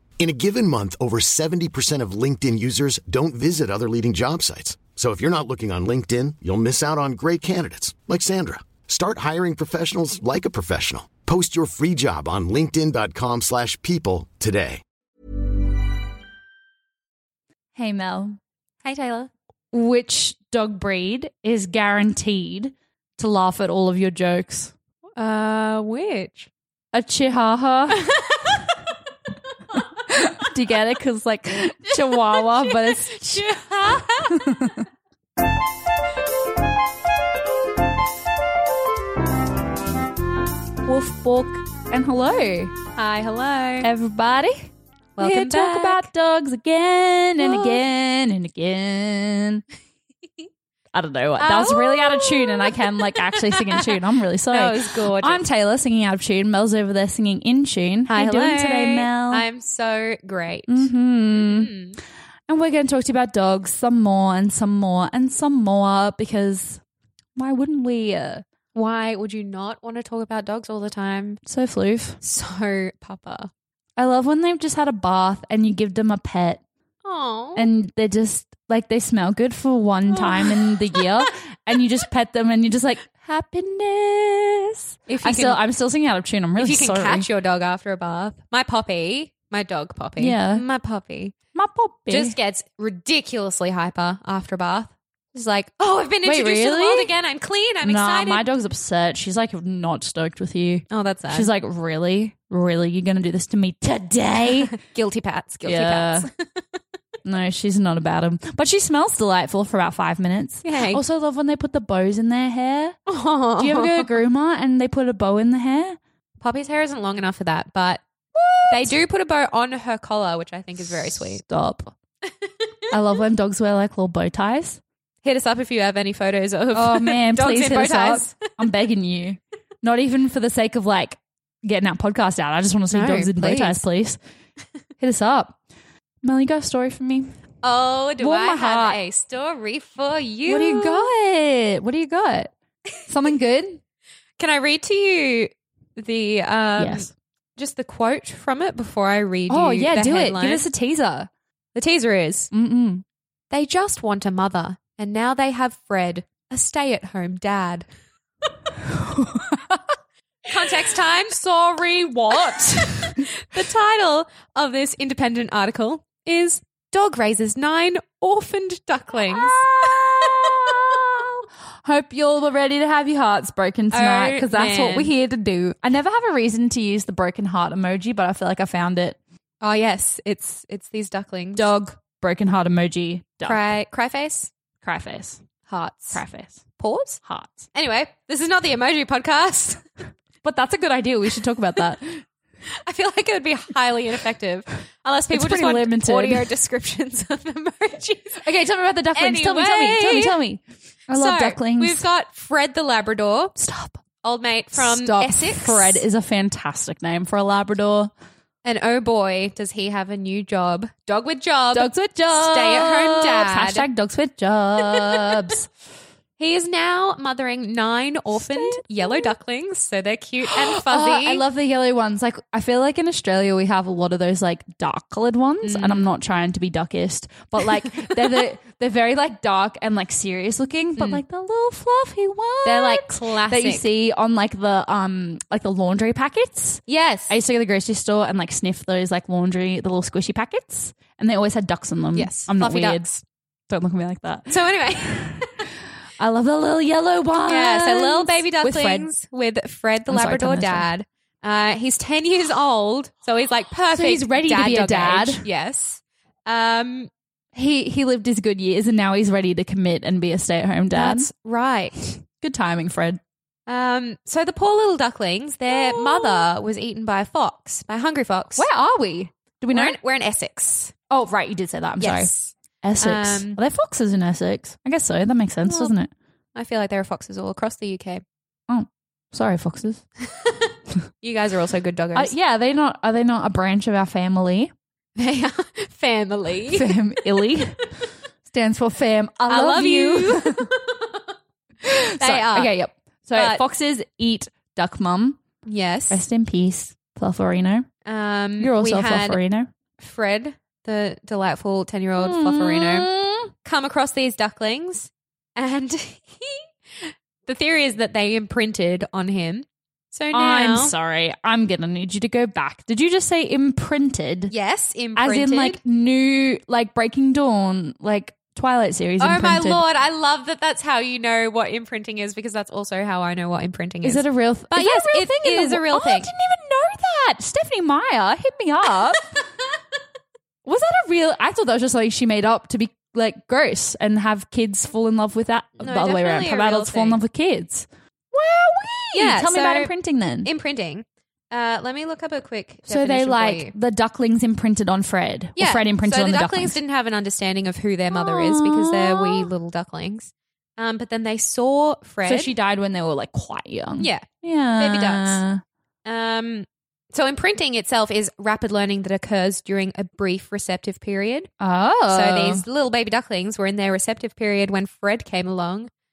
In a given month, over 70% of LinkedIn users don't visit other leading job sites. So if you're not looking on LinkedIn, you'll miss out on great candidates like Sandra. Start hiring professionals like a professional. Post your free job on linkedin.com/people slash people today. Hey, Mel. Hey, Taylor. Which dog breed is guaranteed to laugh at all of your jokes? Uh, which? A Chihuahua. Do you get it? Because like Chihuahua, but it's Wolf Bork. And hello, hi, hello. everybody. We're here to Welcome talk back. about dogs again and Oh. again and again. I don't know what. That was really out of tune, and I can like actually sing in tune. I'm really sorry. That was gorgeous. I'm Taylor singing out of tune. Mel's over there singing in tune. How hi, you hello. doing today, Mel? I'm Mm-hmm. so great. hmm And we're going to talk to you about dogs some more and some more and some more because why wouldn't we? Uh, Why would you not want to talk about dogs all the time? so floof. So papa. I love when they've just had a bath and you give them a pet Oh, and they're just like they smell good for one time in the year and you just pet them and you're just like happiness. if you I can, still, I'm still singing out of tune. I'm if really you can sorry. catch your dog after a bath, my poppy, my dog poppy, Yeah. my poppy, My puppy. just gets ridiculously hyper after a bath. It's like, oh, I've been Wait, introduced to the really? world again. I'm clean. I'm nah, excited. my dog's upset. She's like not stoked with you. oh, that's sad. She's like, really, really, you're gonna do this to me today? guilty pats, guilty Yeah. pats. no, she's not about him, but she smells delightful for about five minutes. Yay. Also, love when they put the bows in their hair. Oh. Do you ever go to a groomer and they put a bow in the hair? Poppy's hair isn't long enough for that, but they do put a bow on her collar, which I think is very sweet. Stop. I love when dogs wear like little bow ties. Hit us up if you have any photos of. Oh man, Dogs please in hit bow us up. ties. I'm begging you. Not even for the sake of like getting our podcast out. I just want to see No, dogs in bow please. ties, please. Hit us up. Mel, you got a story for me? oh, do Warm I my have heart. a story for you? What do you got? What do you got? Something good? Can I read to you the um, yes. just the quote from it before I read? Oh you yeah, the do headline? it. Give us a teaser. the teaser is Mm-mm. they just want a mother, and now they have Fred, a stay-at-home dad. Context time. Sorry, what? The title of this independent article is Dog Raises Nine Orphaned Ducklings. Ah. Hope you all were ready to have your hearts broken tonight Oh, because that's what man. we're here to do. I never have a reason to use the broken heart emoji, but I feel like I found it. Oh yes, it's it's these ducklings. Dog, broken heart emoji, dog. Cry cry face. cry face, Hearts. cry face, Paws. hearts. Anyway, this is not the emoji podcast. But that's a good idea. We should talk about that. I feel like it would be highly ineffective unless people just pretty want limited. audio descriptions of emojis. okay, tell me about the ducklings. Tell me, tell me, tell me, tell me. I love So, ducklings. We've got Fred the Labrador, Stop. old mate from Stop. Essex. Fred is a fantastic name for a Labrador. and oh boy, does he have a new job. Dog with job. Dogs with jobs. Stay at home dad. Hashtag dogs with jobs. He is now mothering nine orphaned yellow ducklings, so they're cute and fuzzy. Oh, I love the yellow ones. Like I feel like in Australia we have a lot of those like dark colored ones, and I'm Mm. not trying to be duckist, but like they're the, they're very like dark and like serious looking, but like the little fluffy ones. Mm. They're like that you classic. see on like the um like the laundry packets. Yes. I used to go to the grocery store and like sniff those like laundry the little squishy packets, and they always had ducks in them. Yes. I'm not Fluffy weird. ducks. Don't look at me like that. so anyway, I love the little yellow ones. yeah, so little baby With Fred. ducklings with Fred, the I'm sorry, Labrador Tom, I'm dad. Uh, he's 10 years old, so he's like perfect. he's ready to be a dog dad. age. Yes. Um, He he lived his good years and now he's ready to commit and be a stay at home dad. that's right. good timing, Fred. Um, so the poor little ducklings, their mother was eaten by a fox, by a hungry fox. Where are we? Do we We're know? in, we're in Essex. oh, right, you did say that. I'm yes. sorry. Essex. Um, are there foxes in Essex? I guess so. That makes sense, Well- doesn't it? I feel like there are foxes all across the UK. Sorry, foxes. You guys are also good doggos. Uh, yeah, are they not? Are they not a branch of our family? They are family. Fam Illy stands for fam. I, I love you. So- they are. Okay, yep. So But- foxes eat duck mum. Yes. Rest in peace, Flufferino. Um, You're also we a had Flufferino. Fred, the delightful 10 year old Flufferino, come across these ducklings and the theory is that they imprinted on him. So now. I'm sorry. I'm gonna need you to go back. Did you just say imprinted? Yes, As imprinted. in like new, like Breaking Dawn, like Twilight series. Oh my imprinted. lord, I love that that's how you know what imprinting is because that's also how I know what imprinting is. Is it a real? Th- But is that yes, a real it thing in is the a real wo- Oh, I thing. didn't even know that. Stephanie Meyer hit me up. was that a real? I thought that was just like she made up to be like gross and have kids fall in love with that. No, the other way around, definitely a have real adults fall in thing. love with kids. Wow, Yeah, Tell me about so- imprinting then. imprinting? Uh, let me look up a quick. so they definition for like you. the ducklings imprinted on Fred. Or Fred imprinted so on the, ducklings, ducklings. didn't have an understanding of who their mother is because they're wee Aww. little ducklings. Um, but then they saw Fred. so she died when they were like quite young. yeah. yeah, Baby ducks. Um, so imprinting itself is rapid learning that occurs during a brief receptive period. Oh, So these little baby ducklings were in their receptive period when Fred came along,